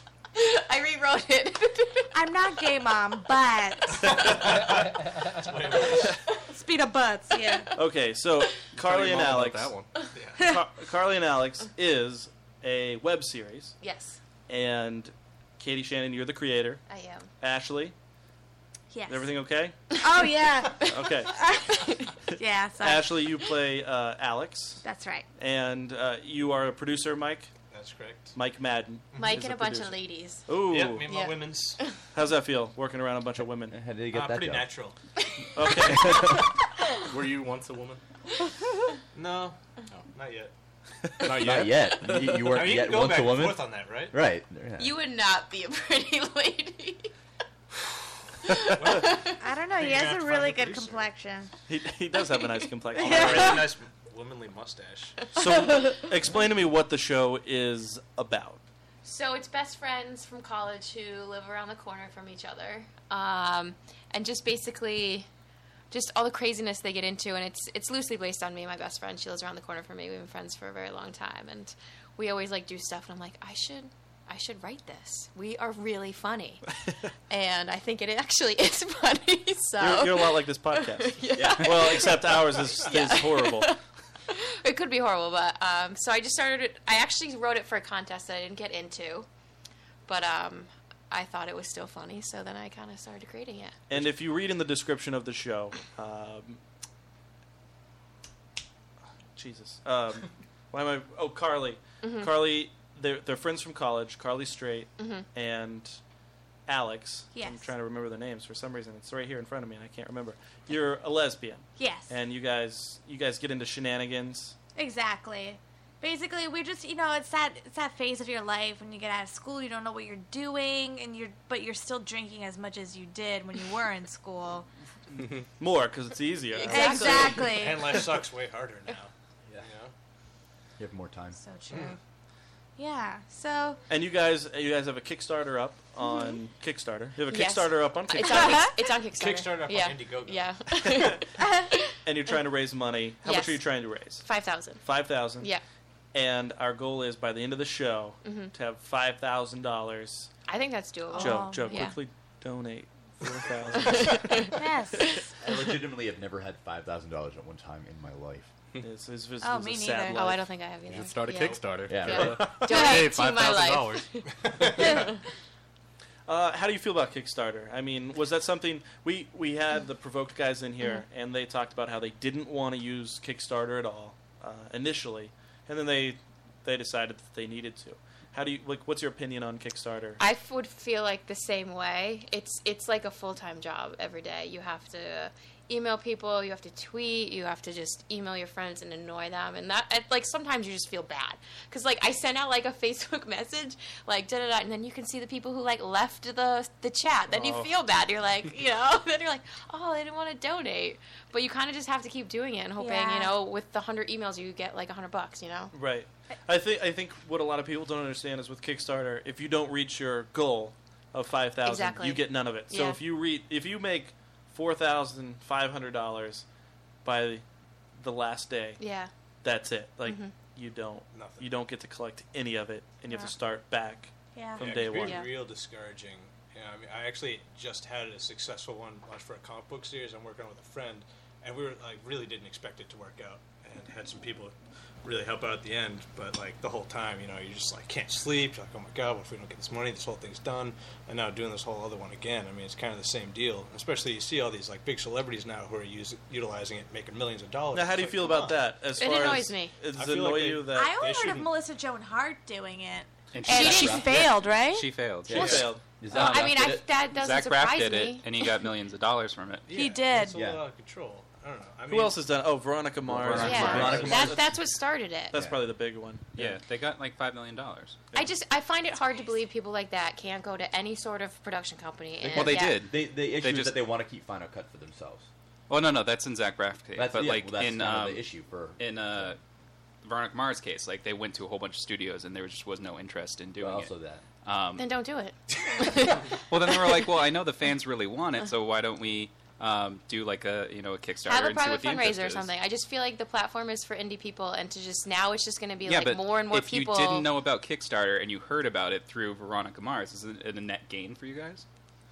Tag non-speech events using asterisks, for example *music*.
I rewrote it. I'm not gay, mom, but. Speed of butts, yeah. okay, *laughs* so Carly your and mom Alex, about *laughs* Car- Carly and Alex is a web series, yes, and Katie Shannon, you're the creator. I am. Ashley, Yes. is *laughs* everything okay? Oh, yeah. Okay, yeah, so. Ashley, you play uh, Alex, That's right. and uh, you are a producer, Mike. That's correct. Mike Madden. Mike is and the a bunch of producer. ladies. Ooh. Yep, me and my Yeah. women's. How's that feel? Working around a bunch of women. How did you get Uh, that pretty job? natural. Okay. *laughs* *laughs* Were you once a woman? No, not yet. Not Not *laughs* yet. You, you weren't I mean, you yet can go once back a and woman. forth on that, right? Right. yeah. You would not be a pretty *laughs* *laughs* lady. I don't know. He You're gonna has have a to really find a good producer. complexion. He, he does have a nice *laughs* complexion. I have a really nice womanly mustache. So, explain to me what the show is about. So it's best friends from college who live around the corner from each other, um, and just basically, just all the craziness they get into, and it's it's loosely based on me and my best friend. She lives around the corner from me. We've been friends for a very long time, and we always like do stuff. And I'm like, I should, I should write this. We are really *laughs* funny, and I think it actually *laughs* is funny. So You're, you're a lot like this *laughs* podcast. Well, except ours is, is horrible. it could be horrible, but um, so I just started. It, I actually wrote it for a contest that I didn't get into, but um, I thought it was still funny, so then I kind of started creating it. And if you read in the description of the show, um, Jesus, um, why am I? Oh, Carly, Mm-hmm. Mhm. Carly, they're, they're friends from college. Carly Straight Mhm. and Alex. I'm Mm-hmm. Yes. trying to remember their names for some reason. It's right here in front of me, and I can't remember. You're a lesbian. Yes. And you guys, you guys get into shenanigans. Exactly. Basically, we're just you know it's that it's that phase of your life when you get out of school, you don't know what you're doing, and you're but you're still drinking as much as you did when you were in school. *laughs* More because it's easier. Exactly. Exactly. and life sucks way harder now. *laughs* Yeah. You have more time. So true. Yeah. So Mm. And you guys, you guys have a Kickstarter up on Kickstarter. You have a Mm-hmm. Yes. Kickstarter up on Kickstarter. It's on, Kicks- *laughs* it's on Kickstarter. Kickstarter up on yeah. Indiegogo. Yeah, *laughs* *laughs* and you're trying to raise money. How much Yes. are you trying to raise? five thousand. Five thousand. Yeah, And our goal is by the end of the show Mhm. to have five thousand dollars. I think that's doable. Um, Joe, Joe, Oh. yeah. quickly donate four thousand. yes. I legitimately have never had five thousand dollars at one time in my life. *laughs* This is, this Oh, is me a sad neither. Oh, I don't think I have either. Yeah. Yeah. Yeah. Yeah. Donate Hey, to my life. *laughs* *laughs* Uh, how do you feel about Kickstarter? I mean, was that something we we had the provoked guys in here, Mm-hmm. and they talked about how they didn't want to use Kickstarter at all uh, initially, and then they they decided that they needed to. How do you like? What's your opinion on Kickstarter? I f- would feel like the same way. It's it's like a full time job every day. You have to email people, you have to tweet, you have to just email your friends and annoy them, and that it, like sometimes you just feel bad because like I sent out like a *laughs* Facebook message like da da da, and then you can see the people who like left the the chat. Then Oh. you feel bad. You're *laughs* like you know, *laughs* then you're like oh they didn't want to donate, but you kind of just have to keep doing it and hoping Yeah. you know with the hundred emails you get like a hundred bucks, you know. Right. I think I think what a lot of people don't understand is with Kickstarter, if you don't reach your goal of five thousand, Exactly. you get none of it. So Yeah. if you read, if you make four thousand five hundred dollars by the last day, Yeah. that's it. Like Mhm. you don't, you don't get to collect any of it, and you have Yeah. to start back from day it's been one. real discouraging. Yeah, I mean, I actually just had a successful one uh, for a comic book series I'm working on with a friend, and we were like really didn't expect it to work out, and had some people really help out at the end. But like the whole time, you know, you just like can't sleep. You're like, oh my god, what if we don't get this money? This whole thing's done, and now doing this whole other one again. I mean, it's kind of the same deal. Especially you see all these like big celebrities now who are using utilizing it, making millions of dollars. Now, how do you It's feel like, come about on. that? As It far as- annoys me. does it annoy you that- I they only heard of shouldn't- Melissa Joan Hart doing it. And And, she got she dropped. failed, Yeah. right? She failed. She Well, failed. Well, I mean, I- that doesn't Zach Braff surprise did it, me. and he got millions of dollars from it. He did. It's a little out of control. I don't know. I mean, Who else has done? Oh, Veronica Mars. Veronica Yeah. Mars. Veronica That, that's what started it. That's probably the big one. Yeah, they got like five million dollars. I just I find it hard to believe people like that can't go to any sort of production company. And, well, they yeah. did. They the issue is just- that they want to keep Final Cut for themselves. Oh no, no, that's in Zach Braff case. That's- but yeah, like well, that's in kind of um, the issue for- in uh, Veronica Mars case, like they went to a whole bunch of studios and there just was no interest in doing also it. that. Um, Then don't do *laughs* it. well, then they *laughs* were like, well, I know the fans really want it, so why don't we um, do like a you know a Kickstarter Uh-huh. Have a and see private what the interest fundraiser or is. something. I just feel like the platform is for indie people, and to just now it's just going to be yeah, like but more and more if people. you didn't know about Kickstarter and you heard about it through Veronica Mars, is it a net gain for you guys?